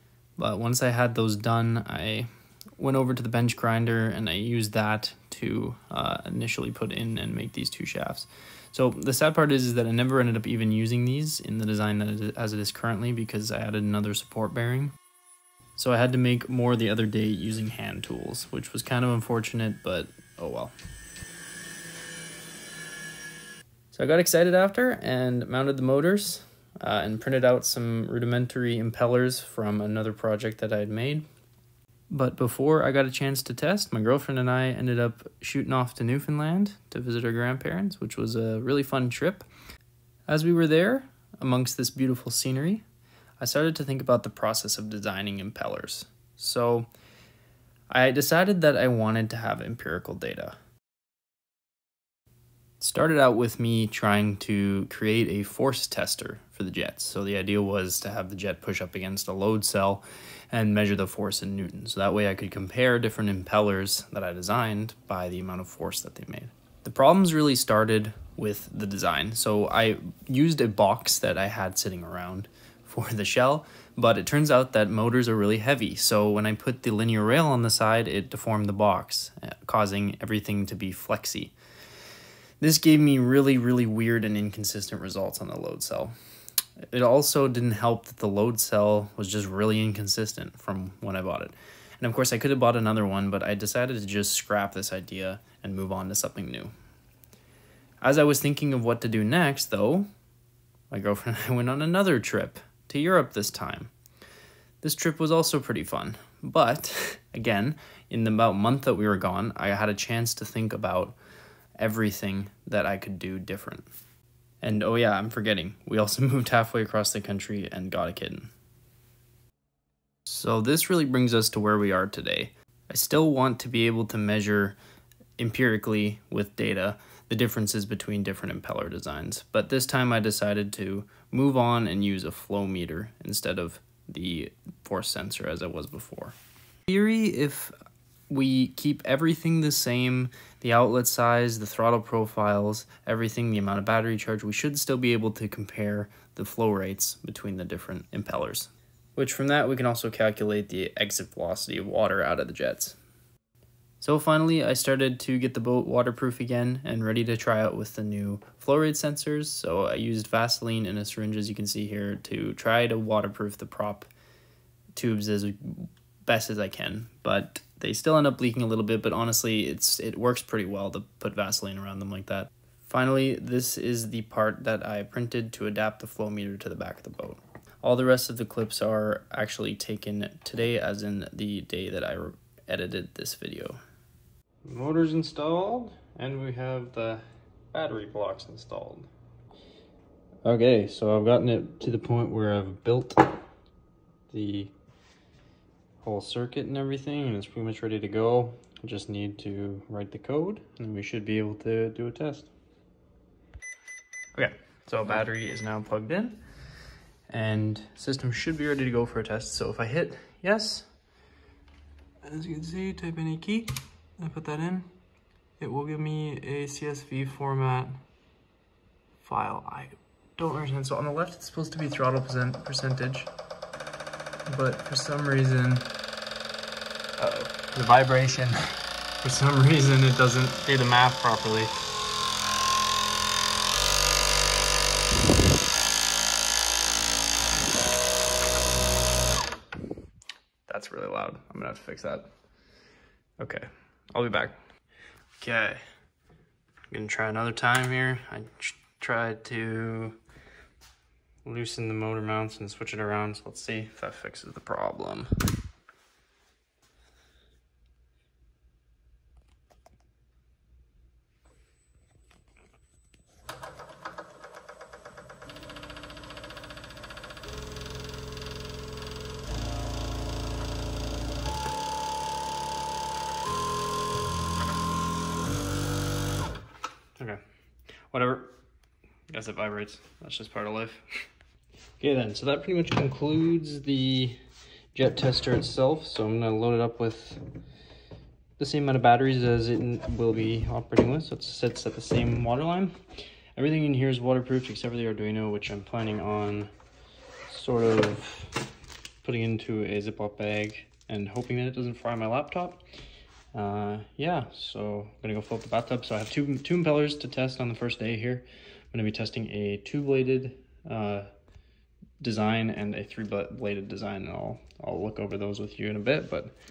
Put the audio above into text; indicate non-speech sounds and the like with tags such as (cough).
But once I had those done, I went over to the bench grinder and I used that to uh, initially put in and make these two shafts. So the sad part is, is that I never ended up even using these in the design that as it is currently because I added another support bearing. So I had to make more the other day using hand tools, which was kind of unfortunate, but oh well. So I got excited after and mounted the motors uh, and printed out some rudimentary impellers from another project that I had made. But before I got a chance to test, my girlfriend and I ended up shooting off to Newfoundland to visit our grandparents, which was a really fun trip. As we were there, amongst this beautiful scenery, I started to think about the process of designing impellers. So I decided that I wanted to have empirical data. Started out with me trying to create a force tester for the jets. So the idea was to have the jet push up against a load cell and measure the force in newtons. So that way I could compare different impellers that I designed by the amount of force that they made. The problems really started with the design. So I used a box that I had sitting around (laughs) for the shell, but it turns out that motors are really heavy. So when I put the linear rail on the side, it deformed the box, causing everything to be flexy. This gave me really, really weird and inconsistent results on the load cell. It also didn't help that the load cell was just really inconsistent from when I bought it. And of course, I could have bought another one, but I decided to just scrap this idea and move on to something new. As I was thinking of what to do next, though, my girlfriend (laughs) and I went on another trip to Europe this time. This trip was also pretty fun, but (laughs) again, in the about month that we were gone, I had a chance to think about everything that I could do different. And oh yeah, I'm forgetting, we also (laughs) moved halfway across the country and got a kitten. So this really brings us to where we are today. I still want to be able to measure empirically with data the differences between different impeller designs, but this time I decided to move on and use a flow meter instead of the force sensor as it was before. In theory, if we keep everything the same, the outlet size, the throttle profiles, everything, the amount of battery charge, we should still be able to compare the flow rates between the different impellers. Which from that, we can also calculate the exit velocity of water out of the jets. So finally, I started to get the boat waterproof again and ready to try out with the new flow rate sensors. So I used Vaseline in a syringe, as you can see here, to try to waterproof the prop tubes as best as I can. But they still end up leaking a little bit, but honestly, it's it works pretty well to put Vaseline around them like that. Finally, this is the part that I printed to adapt the flow meter to the back of the boat. All the rest of the clips are actually taken today, as in the day that I edited this video. Motor's installed, and we have the battery blocks installed. Okay, so I've gotten it to the point where I've built the whole circuit and everything and it's pretty much ready to go. I just need to write the code and we should be able to do a test. Okay, so battery is now plugged in and system should be ready to go for a test. So if I hit yes, as you can see, type any key, and put that in, it will give me a CSV format file. I don't understand. So on the left, it's supposed to be throttle percent percentage, but for some reason, uh -oh. The vibration, (laughs) for some reason, it doesn't do the math properly. That's really loud. I'm gonna have to fix that. Okay, I'll be back. Okay, I'm gonna try another time here. I tried to loosen the motor mounts and switch it around. So let's see if that fixes the problem. Okay, whatever. Guess it vibrates. That's just part of life. okay then, so that pretty much concludes the jet tester itself. So I'm gonna load it up with the same amount of batteries as it will be operating with. So it sits at the same water line. Everything in here is waterproof except for the Arduino, which I'm planning on sort of putting into a Ziploc bag and hoping that it doesn't fry my laptop uh, yeah, so I'm gonna go fill up the bathtub. So I have two, two impellers to test on the first day here. I'm gonna be testing a two-bladed uh, design and a three-bladed design, and I'll, I'll look over those with you in a bit, but